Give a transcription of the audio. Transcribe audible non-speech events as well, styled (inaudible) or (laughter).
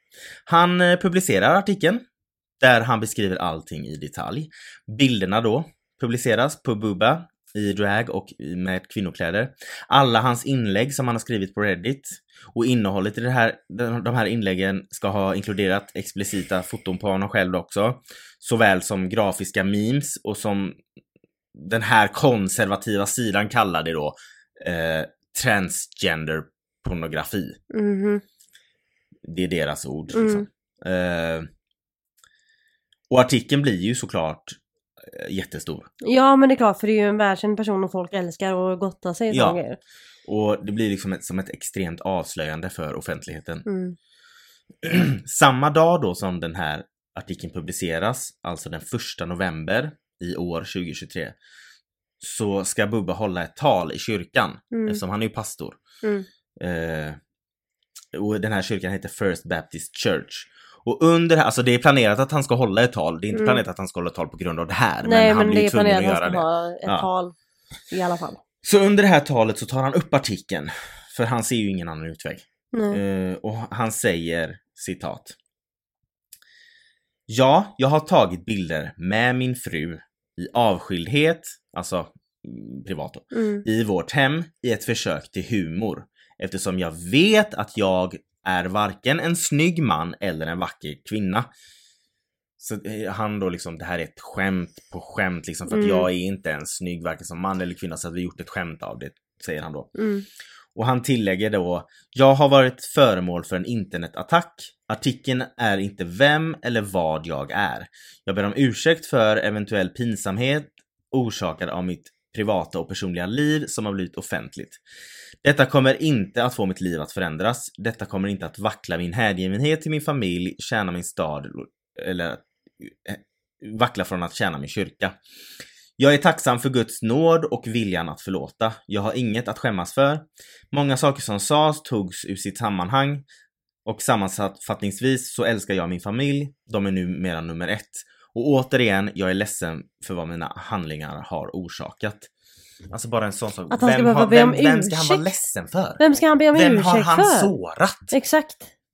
Han eh, publicerar artikeln där han beskriver allting i detalj. Bilderna då publiceras på Bubba i drag och i- med kvinnokläder. Alla hans inlägg som han har skrivit på Reddit och innehållet i det här, de de här inläggen ska ha inkluderat explicita foton på honom själv också, såväl som grafiska memes och som den här konservativa sidan kallar det då eh, transgender pornografi. Mhm. Det är deras ord. Mm. Liksom. Eh, och artikeln blir ju såklart eh, jättestor. Ja men det är klart för det är ju en världskänd person och folk älskar och gottar sig i Ja. såna grejer. Och det blir liksom ett, som ett extremt avslöjande för offentligheten. Mm. (clears throat) Samma dag då som den här artikeln publiceras, alltså den 1 november i år 2023, så ska Bubba hålla ett tal i kyrkan, Mm. eftersom han är ju pastor. Mm. Eh, och den här kyrkan heter First Baptist Church. Och under, alltså det är planerat att han ska hålla ett tal. Det är inte Mm. planerat att han ska hålla ett tal på grund av det här. Nej men han men blir det ju är tvungen planerat att att göra han det. ska ha ett Ja. tal. I alla fall. Så under det här talet så tar han upp artikeln. För han ser ju ingen annan utväg. Nej. Eh, och han säger citat. Ja, jag har tagit bilder med min fru i avskildhet, alltså mm, privat då, Mm. i vårt hem i ett försök till humor. Eftersom jag vet att jag är varken en snygg man eller en vacker kvinna. Så eh, han då liksom, det här är ett skämt på skämt liksom för att Mm. jag är inte ens snygg varken som man eller kvinna så att vi har gjort ett skämt av det, säger han då. Mm. Och han tillägger då, jag har varit föremål för en internetattack. Artikeln är inte vem eller vad jag är. Jag ber om ursäkt för eventuell pinsamhet orsakad av mitt privata och personliga liv som har blivit offentligt. Detta kommer inte att få mitt liv att förändras. Detta kommer inte att vackla min hängivenhet till min familj, tjäna min stad eller att, eh, vackla från att tjäna min kyrka. Jag är tacksam för Guds nåd och viljan att förlåta. Jag har inget att skämmas för. Många saker som sades togs ur sitt sammanhang och sammanfattningsvis så älskar jag min familj. De är numera nummer ett. Och återigen, jag är ledsen för vad mina handlingar har orsakat. Alltså bara en sån sak. Att han ska Vem behöva har- be om vem, vem ska han vara ursäkt? ledsen för? Vem ska han be om Vem ursäkt har han för? sårat? Exakt.